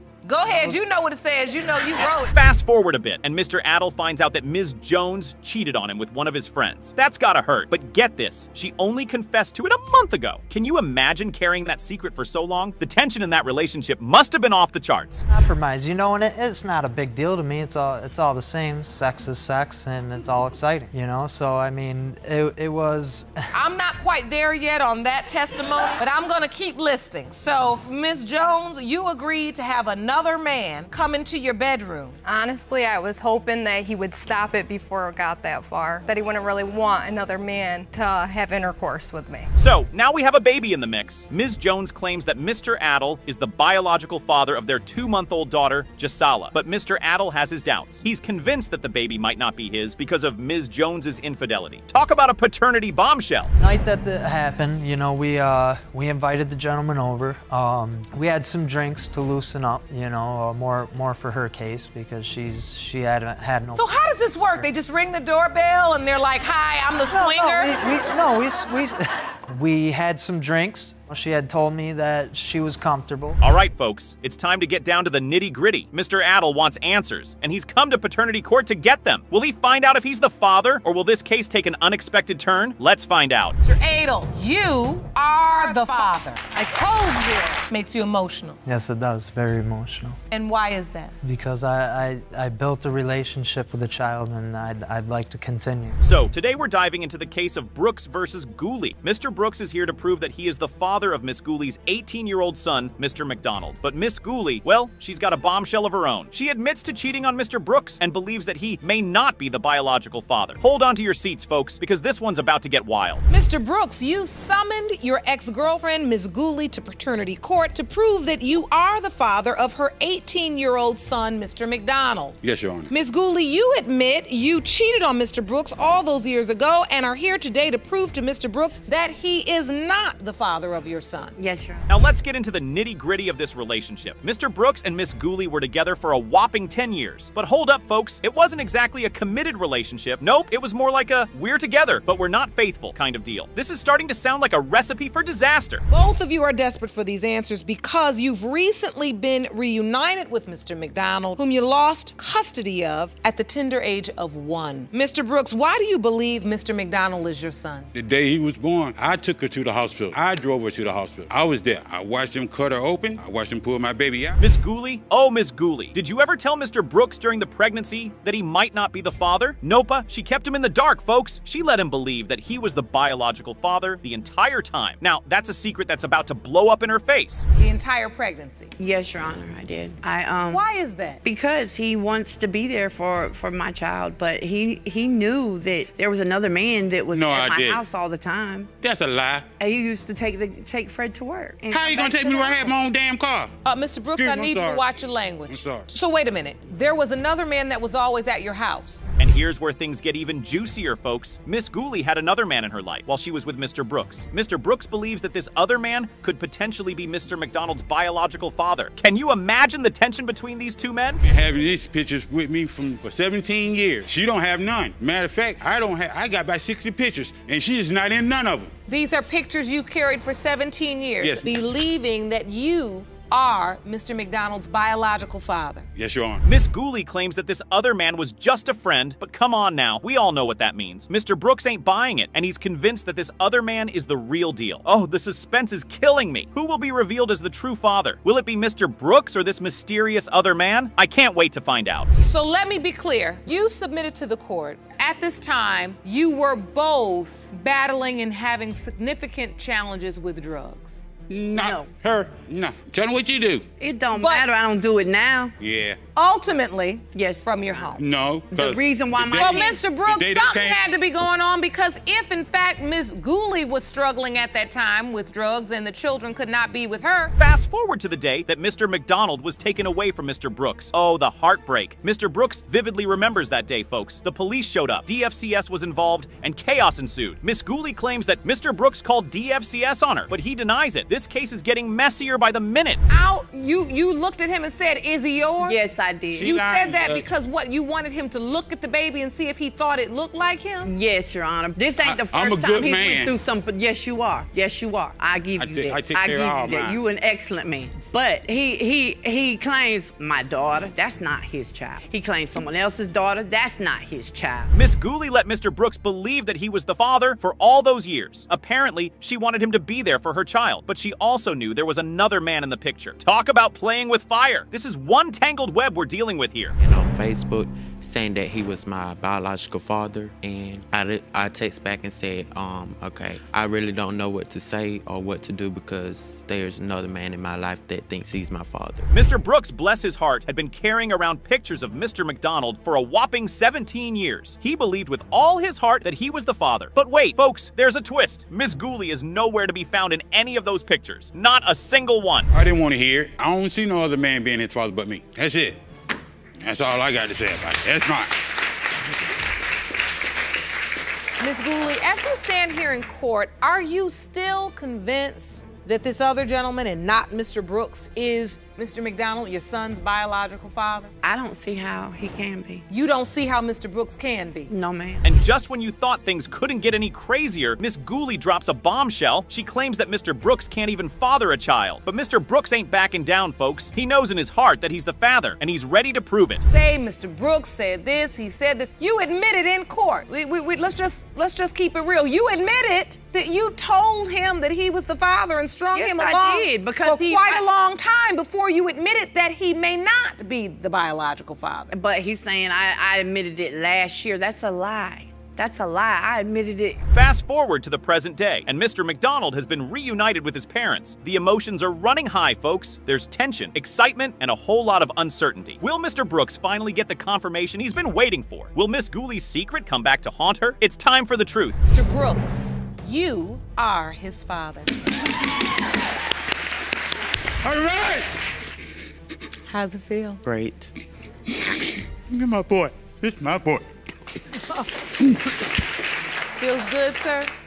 Go ahead, you know what it says. You know you wrote it. Fast forward a bit, and Mr. Adel finds out that Ms. Jones cheated on him with one of his friends. That's gotta hurt. But get this, she only confessed to it a month ago. Can you imagine carrying that secret for so long? The tension in that relationship must have been off the charts. compromise, you know, and it, it's not a big deal to me. It's all it's all the same. Sex is sex, and it's all exciting, you know. So I mean, it, it was. I'm not quite there yet on that testimony, but I'm gonna keep listing. So, Ms. Jones, you agreed to have another man come into your bedroom. Honestly, I was hoping that he would stop it before it got that far. That he wouldn't really want another man to have intercourse with me. So, now we have a baby in the mix. Ms. Jones claims that Mr. Adel is the biological father of their two month old daughter, Jasala. But Mr. Adel has his doubts. He's convinced that the baby might not be his because of Ms. Jones's infidelity. Talk about a paternity bombshell. night that that happened, you know, we uh, we invited the gentleman over. Um, we had some drinks to loosen up, you know, uh, more more for her case because she's she had had no. So, how does this work? They just ring the doorbell and they're like, Hi, I'm the swinger. No, we, we, we, we had some drinks. She had told me that she was comfortable. All right, folks, it's time to get down to the nitty gritty. Mr. Adel wants answers, and he's come to paternity court to get them. Will he find out if he's the father, or will this case take an unexpected turn? Let's find out. Mr. Adel, you are the father. I told you. Makes you emotional. Yes, it does. Very emotional. And why is that? Because I, I, I built a relationship with a child and I'd, I'd like to continue. So, today we're diving into the case of Brooks versus Gooley. Mr. Brooks is here to prove that he is the father of Miss Gooley's 18 year old son, Mr. McDonald. But Miss Gooley, well, she's got a bombshell of her own. She admits to cheating on Mr. Brooks and believes that he may not be the biological father. Hold on to your seats, folks, because this one's about to get wild. Mr. Brooks, you've summoned your ex girlfriend, Miss Gooley, to paternity court to prove that you are the father of her 18 year old son, Mr. McDonald. Yes, Your Honor. Ms. Gooley, you admit you cheated on Mr. Brooks all those years ago and are here today to prove to Mr. Brooks that he is not the father of your son. Yes, Your Honor. Now let's get into the nitty gritty of this relationship. Mr. Brooks and Miss Gooley were together for a whopping 10 years. But hold up, folks, it wasn't exactly a committed relationship. Nope, it was more like a we're together, but we're not faithful kind of deal. This is starting to sound like a recipe for disaster. Both of you are desperate for these answers because you've recently been reunited with Mr. McDonald, whom you lost custody of at the tender age of one. Mr. Brooks, why do you believe Mr. McDonald is your son? The day he was born, I took her to the hospital. I drove her to the hospital. I was there. I watched him cut her open. I watched him pull my baby out. Miss Gooley? Oh, Miss Gooley. Did you ever tell Mr. Brooks during the pregnancy that he might not be the father? Nopa, she kept him in the dark, folks. She let him believe that he was the biological father the entire time. Now, that's a secret that's about to blow up in her face. The entire pregnancy. Yes, Your Honor, I did. I um Why is that? because he wants to be there for for my child, but he he knew that there was another man that was No, at I my didn't. house all the time. That's a lie. And he used to take the take Fred to work. and How come you gonna take to me the where I had house. my own damn car? Uh, Mr. Brooks, Excuse I me, I'm need you to watch your language. I'm sorry. So wait a minute. There was another man that was always at your house. And here's where things get even juicier, folks. Miss Gooley had another man in her life while she was with Mr. Brooks. Mr. Brooks believes that this other man could potentially be Mr. McDonald's biological father. Can you imagine the tension between these two men? Been having these pictures with me from for 17 years. She don't have none. Matter of fact, I don't have. I got about 60 pictures, and she's not in none of them. These are pictures you've carried for 17 years, Yes. believing that you are Mr. McDonald's biological father. Yes, Your Honor. Miss Gooley claims that this other man was just a friend, but come on now, we all know what that means. Mr. Brooks ain't buying it, and he's convinced that this other man is the real deal. Oh, the suspense is killing me. Who will be revealed as the true father? Will it be Mr. Brooks or this mysterious other man? I can't wait to find out. So let me be clear. You submitted to the court. At this time, you were both battling and having significant challenges with drugs. Not No. her. No. Tell me what you do. It don't But- matter. I don't do it now. Yeah. Ultimately, Yes. from your home. No. The reason why the my Well, Mr. Brooks, the day they something came- had to be going on because if, in fact, Miss Gooley was struggling at that time with drugs and the children could not be with her, Fast forward to the day that Mr. McDonald was taken away from Mr. Brooks. Oh, the heartbreak. Mr. Brooks vividly remembers that day, folks. The police showed up, DFCS was involved, and chaos ensued. Miss Gooley claims that Mr. Brooks called DFCS on her, but he denies it. This case is getting messier by the minute. out you you looked at him and said, "Is he yours?" Yes, I did. She You said that Judge. because what? You wanted him to look at the baby and see if he thought it looked like him. Yes, Your Honor. This ain't the 1st I- I'm a time good he's man. went through some. Yes, you are. Yes, you are. I give I you take- that. I take care give of all you that. You an excellent man. But he he he claims my daughter. That's not his child. He claims someone else's daughter. That's not his child. Miss Gooley let Mr. Brooks believe that he was the father for all those years. Apparently, she wanted him to be there for her child, but she also knew there was another man in the picture. Talk about playing with fire. This is one tangled web we're dealing with here. and on Facebook saying that he was my biological father. And I, did- I text back and said, um, okay, I really don't know what to say or what to do because there's another man in my life that thinks he's my father. Mr. Brooks, bless his heart, had been carrying around pictures of Mr. McDonald for a whopping 17 years. He believed with all his heart that he was the father. But wait, folks, there's a twist. Miss Gooley is nowhere to be found in any of those pictures. Not a single one. I didn't want to hear it. I don't see no other man being his father but me. That's it. That's all I got to say about it. That's mine. Miss Gooley, as you stand here in court, are you still convinced that this other gentleman and not Mr. Brooks is Mr. McDonald, your son's biological father? I don't see how he can be. You don't see how Mr. Brooks can be. No, man. And just when you thought things couldn't get any crazier, Miss Gooley drops a bombshell. She claims that Mr. Brooks can't even father a child. But Mr. Brooks ain't backing down, folks. He knows in his heart that he's the father, and he's ready to prove it. Say Mr. Brooks said this, he said this. You admitted in court. We, we, we- let's just let's just keep it real. You admitted that you told him that he was the father and strung Yes, him I along did, because for he- quite I- a long time before you admitted that he may not be the biological father. But he's saying I, I admitted it last year. That's a lie. That's a lie. I admitted it. Fast forward to the present day, and Mr. McDonald has been reunited with his parents. The emotions are running high, folks. There's tension, excitement, and a whole lot of uncertainty. Will Mr. Brooks finally get the confirmation he's been waiting for? Will Miss Gooley's secret come back to haunt her? It's time for the truth. Mr. Brooks, you are his father. All right. How's it feel? Great. Look at my boy. This is my boy. Feels good, sir?